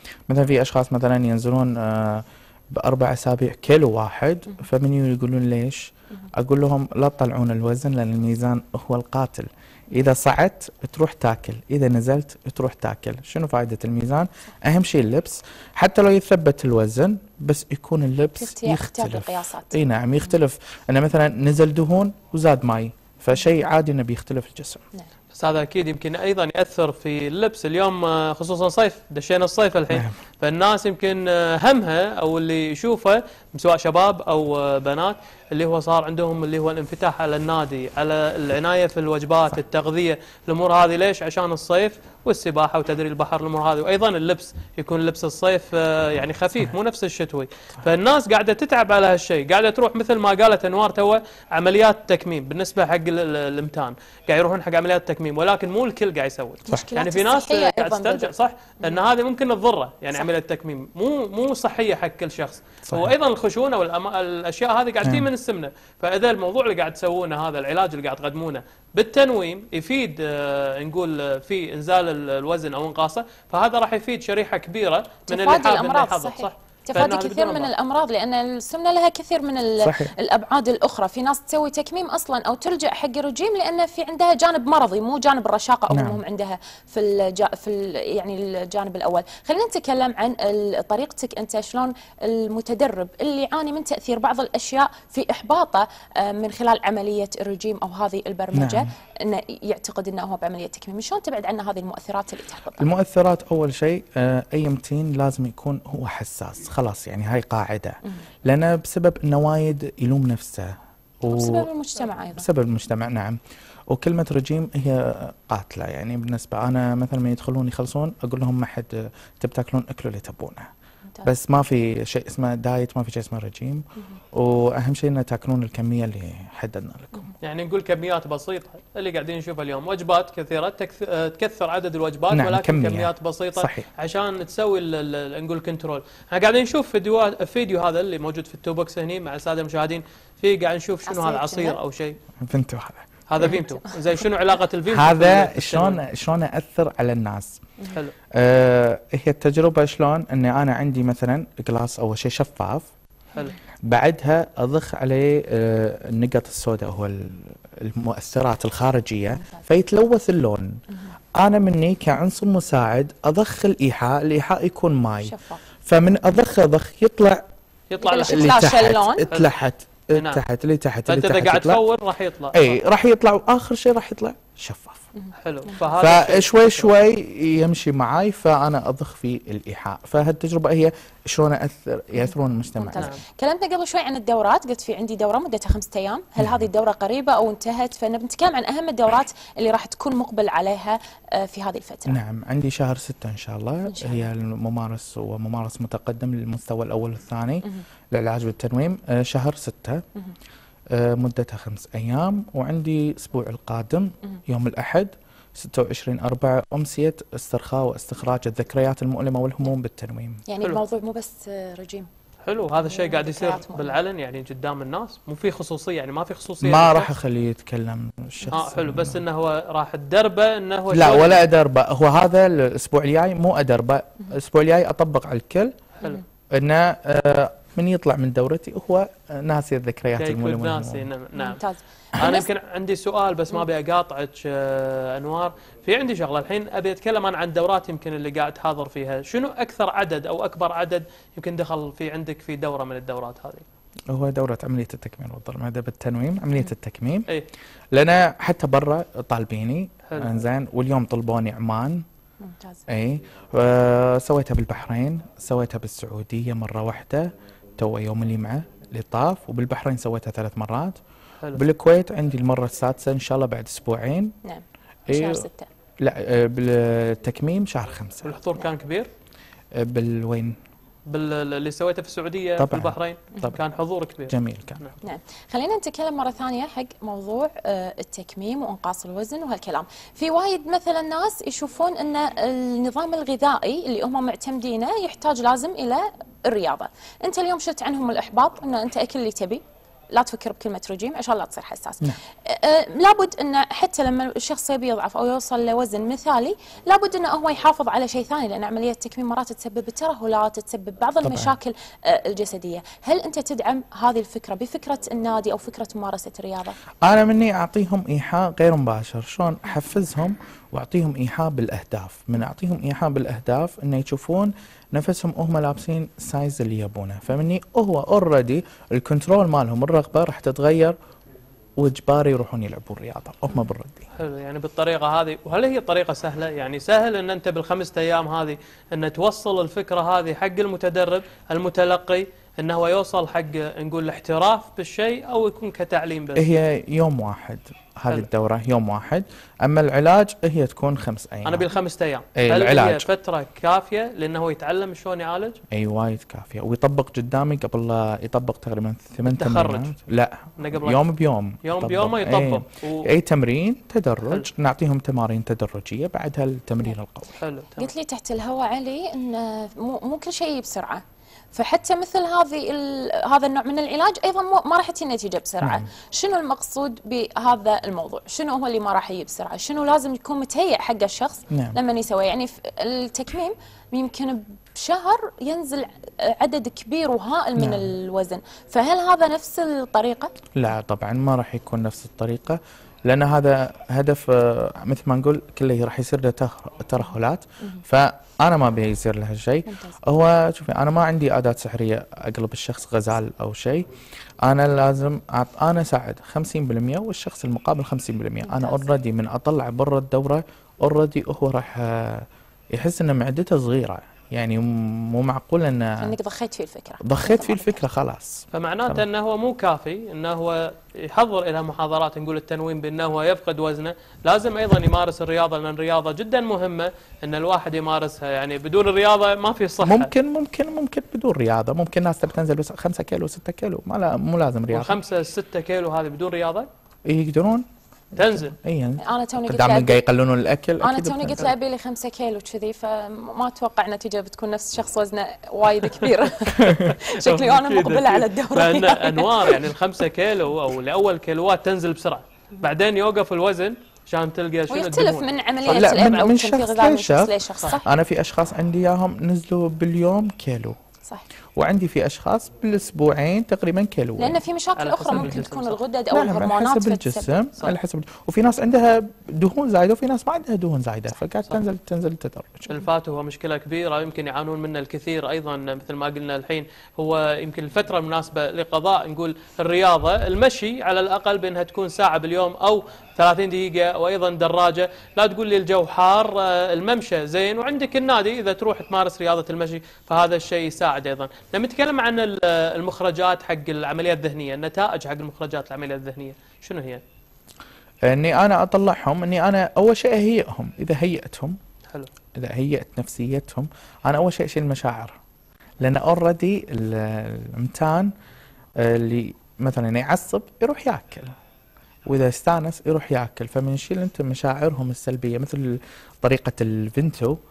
مثلا في أشخاص مثلا ينزلون آه، بأربع أسابيع كيلو واحد فمن يقولون ليش؟ أقول لهم لا تطلعون الوزن لأن الميزان هو القاتل. إذا صعدت تروح تاكل إذا نزلت تروح تاكل. شنو فائدة الميزان؟ أهم شيء اللبس. حتى لو يثبت الوزن بس يكون اللبس يختلف. إي نعم يختلف. انه مثلا نزل دهون وزاد ماي. فشيء عادي إنه بيختلف الجسم. بس هذا أكيد يمكن أيضا يأثر في اللبس. اليوم آه، خصوصا صيف دشينا الصيف الحين. نعم. فالناس يمكن آه، همها أو اللي يشوفه سواء شباب أو بنات اللي هو صار عندهم اللي هو الانفتاح على النادي على العناية في الوجبات صح. التغذية الأمور هذه ليش عشان الصيف والسباحة وتدريب البحر الأمور هذه وأيضا اللبس يكون لبس الصيف آه، يعني خفيف مو نفس الشتوي فالناس قاعدة تتعب على هالشيء قاعدة تروح مثل ما قالت أنوار تو عمليات تكميم بالنسبة حق ال- ال- الإمتان قاعد يروحون حق عمليات تكميم ولكن مو الكل قاعد يسوي يعني في ناس قاعد تسترجع. صح لأن هذه ممكن تضره يعني صح. عملية التكميم مو مو صحية حق كل شخص صحيح. الخشونه والاشياء هذه قاعد تجي نعم. من السمنة. فإذا الموضوع اللي قاعد تسوونه هذا العلاج اللي قاعد تقدمونه بالتنويم يفيد آه، نقول آه، في إنزال ال- الوزن أو انقاصه فهذا راح يفيد شريحة كبيرة من اللي حاب إنه الأمراض يحضر صحيح. صح. تفادي كثير من. الأمراض لأن السمنة لها كثير من صحيح. الأبعاد الأخرى في ناس تسوي تكميم أصلا أو تلجأ حق الرجيم لأن في عندها جانب مرضي مو جانب الرشاقة أو نعم. المهم عندها في الجا في ال يعني الجانب الأول خلينا نتكلم عن طريقتك أنت شلون المتدرب اللي يعاني من تأثير بعض الأشياء في إحباطه آه، من خلال عملية الرجيم أو هذه البرمجة نعم. انه يعتقد إنه هو بعملية تكميم شلون تبعد عنه هذه المؤثرات اللي تحبطه المؤثرات أول شيء آه، أي متين لازم يكون هو حساس خلاص يعني هاي قاعدة. لأنه بسبب إنه وايد يلوم نفسه. و- بسبب المجتمع أيضا. بسبب المجتمع نعم. وكلمة رجيم هي قاتلة. يعني بالنسبة أنا مثلا من يدخلون يخلصون أقول لهم ما حد تبي تاكلون أكلوا اللي تبونه. ممتاز. بس ما في شيء اسمه دايت ما في شيء اسمه رجيم وأهم شيء أن تأكلون الكمية اللي حددنا لكم يعني نقول كميات بسيطة اللي قاعدين نشوفها اليوم وجبات كثيرة آه، تكثر عدد الوجبات نعم، ولكن كمية. كميات بسيطة صحيح. عشان تسوي نقول كنترول إحنا قاعدين نشوف فيديوهات الفيديو هذا اللي موجود في التو بوكس هني مع السادة المشاهدين في قاعد نشوف شنو هذا عصير. أو شيء فهمتوا هذا هذا فيمتو زين شنو علاقة الفيمتو هذا شلون شلون اثر على الناس. حلو. آه هي التجربة شلون؟ إني أنا عندي مثلا جلاس اول شيء شفاف. حلو. بعدها أضخ عليه آه النقط السوداء هو ال- المؤثرات الخارجية فيتلوث اللون. أنا مني كعنصر مساعد أضخ الإيحاء الإيحاء يكون ماي. شفاف. فمن أضخ أضخ يطلع يطلع اللي تحت اللون. تحت نعم. تحت اللي تحت اللي فأنت إذا تحت قاعد. تفور راح يطلع إي راح يطلع وآخر شيء راح يطلع شفاف. حلو. الشيء- فشوي شوي يمشي معاي فأنا أضخ في الإيحاء. فهالتجربة هي شلون اثر يأثرون نعم. كلمتنا قبل شوي عن الدورات. قلت في عندي دورة مدتها خمسة أيام. هل هذه الدورة قريبة أو انتهت؟ فنتكلم عن أهم الدورات اللي راح تكون مقبل عليها آه، في هذه الفترة. نعم. عندي شهر ستة إن شاء الله. إن شاء الله. هي الممارس وممارس متقدم للمستوى الأول والثاني للعلاج بالتنويم آه، شهر ستة. آه، مدتها خمس أيام وعندي الأسبوع القادم يوم الأحد 26 أربعة أمسية استرخاء واستخراج الذكريات المؤلمة والهموم بالتنويم. يعني حلو. الموضوع مو بس آه، رجيم. حلو. هذا الشيء قاعد يصير. بالعلن يعني قدام الناس. مو في خصوصية يعني ما في خصوصية ما؟ راح أخليه يتكلم الشخص آه حلو. بس إنه هو راح تدربه إنه هو لا ولا أدربة. هو هذا الأسبوع الجاي مو أدربة. الأسبوع الجاي أطبق على الكل. حلو. إنه آه، من يطلع من دورتي هو آه، ناسي الذكريات المؤلمه ناسي. نعم نعم. ممتاز. أنا يمكن عندي سؤال بس ما أبي أقاطعك آه، أنوار. في عندي شغلة الحين أبي أتكلم أنا عن الدورات يمكن اللي قاعد تحاضر فيها. شنو أكثر عدد أو أكبر عدد يمكن دخل في عندك في دورة من الدورات هذه؟ هو دورة عملية التكميم والضرب هذا بالتنويم عملية التكميم. اي لأن حتى برا طالبيني. إنزين واليوم طلبوني عمان. ممتاز. اي آه، سويتها بالبحرين سويتها بالسعودية مرة واحدة. تو يوم اللي معه اللي طاف وبالبحرين سويتها ثلاث مرات. حلو. بالكويت عندي المرة السادسة إن شاء الله بعد أسبوعين. نعم. إيه. شهر ستة. لا آه، بالتكميم شهر خمسة. والحضور كان كبير؟ آه، بالوين. بال- اللي سويته في السعودية طبعاً. في البحرين طبعاً. كان حضور كبير. جميل كان. نعم. خلينا نتكلم مرة ثانية حق موضوع آه، التكميم وإنقاص الوزن وهالكلام. في وايد مثلا ناس يشوفون أن النظام الغذائي اللي هم معتمدينه يحتاج لازم إلى الرياضة. أنت اليوم شلت عنهم الإحباط أن أنت أكل اللي تبي؟ لا تفكر بكلمة رجيم عشان لا تصير حساس. نعم. آه، آه، لابد أن حتى لما الشخص يبي يضعف أو يوصل لوزن مثالي لابد أنه هو يحافظ على شيء ثاني لأن عملية التكميم مرات تسبب الترهلات تسبب بعض طبعاً. المشاكل آه، الجسدية. هل أنت تدعم هذه الفكرة بفكرة النادي أو فكرة ممارسة الرياضة؟ أنا مني أعطيهم إيحاء غير مباشر. شلون؟ أحفزهم واعطيهم ايحاء بالاهداف. من اعطيهم ايحاء بالاهداف انه يشوفون نفسهم هم لابسين السايز اللي يبونه. فمني هو اوريدي الكنترول مالهم الرغبة راح تتغير واجباري يروحون يلعبون رياضة. هم بالردي. حلو. يعني بالطريقة هذه وهل هي طريقة سهلة؟ يعني سهل إن أنت بالخمسة أيام هذه إن توصل الفكرة هذه حق المتدرب المتلقي إنه هو يوصل حق نقول الاحتراف بالشيء أو يكون كتعليم بس هي يوم واحد هذه حلو. الدورة يوم واحد أما العلاج هي تكون خمس أيام أنا بالخمسة أيام إيه، هل هي العلاج. فترة كافية لأنه هو يتعلم شلون يعالج إي وايد كافية ويطبق قدامي قبل لا يطبق تقريبا ثمان. تمرينات لا يوم بيوم يوم يطبق. إيه. يطبق و... أي تمرين تدرج حلو. نعطيهم تمارين تدرجية بعدها التمرين القوي حلو تمام. قلت لي تحت الهواء علي أن مو, مو كل شيء بسرعة فحتى مثل هذه هذا النوع من العلاج أيضا ما راح تجي النتيجه بسرعة، نعم. شنو المقصود بهذا الموضوع؟ شنو هو اللي ما راح يجي بسرعة؟ شنو لازم يكون متهيئ حق الشخص نعم. لما يسوي يعني التكميم يمكن بشهر ينزل عدد كبير وهائل من نعم. الوزن، فهل هذا نفس الطريقة؟ لا طبعا ما راح يكون نفس الطريقة لأن هذا هدف آه، مثل ما نقول كله راح يصير له ترهلات فانا ما ابي يصير له ممتاز. هو شوفي أنا ما عندي أداة سحرية أقلب الشخص غزال أو شيء أنا لازم أعط أنا أساعد 50% والشخص المقابل 50% أنا. اوريدي من أطلع برا الدورة اوريدي هو راح آه، يحس ان معدته صغيرة يعني مو معقول إن إنك ضخيت فيه الفكرة. ضخيت فيه الفكرة خلاص. فمعناته. إنه هو مو كافي إنه هو يحضر إلى محاضرات نقول التنويم بإنه هو يفقد وزنه، لازم أيضا يمارس الرياضة لأن الرياضة جدا مهمة إن الواحد يمارسها. يعني بدون الرياضة ما في صحة. ممكن ممكن ممكن بدون رياضة. ممكن ناس تبي تنزل بس 5 كيلو 6 كيلو. ما لا مو لازم رياضة. والخمسة ستة كيلو هذه بدون رياضة؟ يقدرون. تنزل أي يعني أنا توني قلت له قاعد يقللون الأكل أنا توني. قلت له ابي لي 5 كيلو كذي فما أتوقع النتيجه بتكون نفس شخص وزنه وايد كبير شكلي أنا مقبلة. على الدورة لأن يعني. انوار يعني الخمسة كيلو أو الأول كيلوات تنزل بسرعة بعدين يوقف الوزن عشان تلقى شنو ويختلف. من عملية لا، من- من شخص لشخص. شخص لشخص صح أنا في أشخاص عندي إياهم نزلوا باليوم كيلو صح وعندي في أشخاص بالأسبوعين تقريبا كيلو لأن في مشاكل على أخرى حسب ممكن الجسم، تكون. الغدد أو نعم على الهرمونات حسب فتسبب. الجسم صح. على حسب وفي ناس عندها دهون زايدة وفي ناس ما عندها دهون زايدة فقاعد. تنزل تنزل تدرج الفات هو مشكلة كبيرة يمكن يعانون منها الكثير أيضا مثل ما قلنا الحين هو يمكن الفترة المناسبة لقضاء نقول الرياضة المشي على الأقل بأنها تكون ساعة باليوم أو 30 دقيقة وأيضا دراجة لا تقول لي الجو حار آه، الممشى زين وعندك النادي إذا تروح تمارس رياضة المشي فهذا الشيء يساعد أيضا لما نتكلم عن ال- المخرجات حق العمليات الذهنية النتائج حق المخرجات العمليات الذهنية شنو هي؟ إني أنا أطلعهم إني أنا أول شيء أهيئهم إذا هيئتهم حلو إذا هيئت نفسيتهم أنا أول شيء أشيل المشاعر لأن اوريدي الامتان اللي مثلا يعصب يروح ياكل وإذا استانس يروح ياكل فمن نشيل انت مشاعرهم السلبية مثل طريقة الفينتو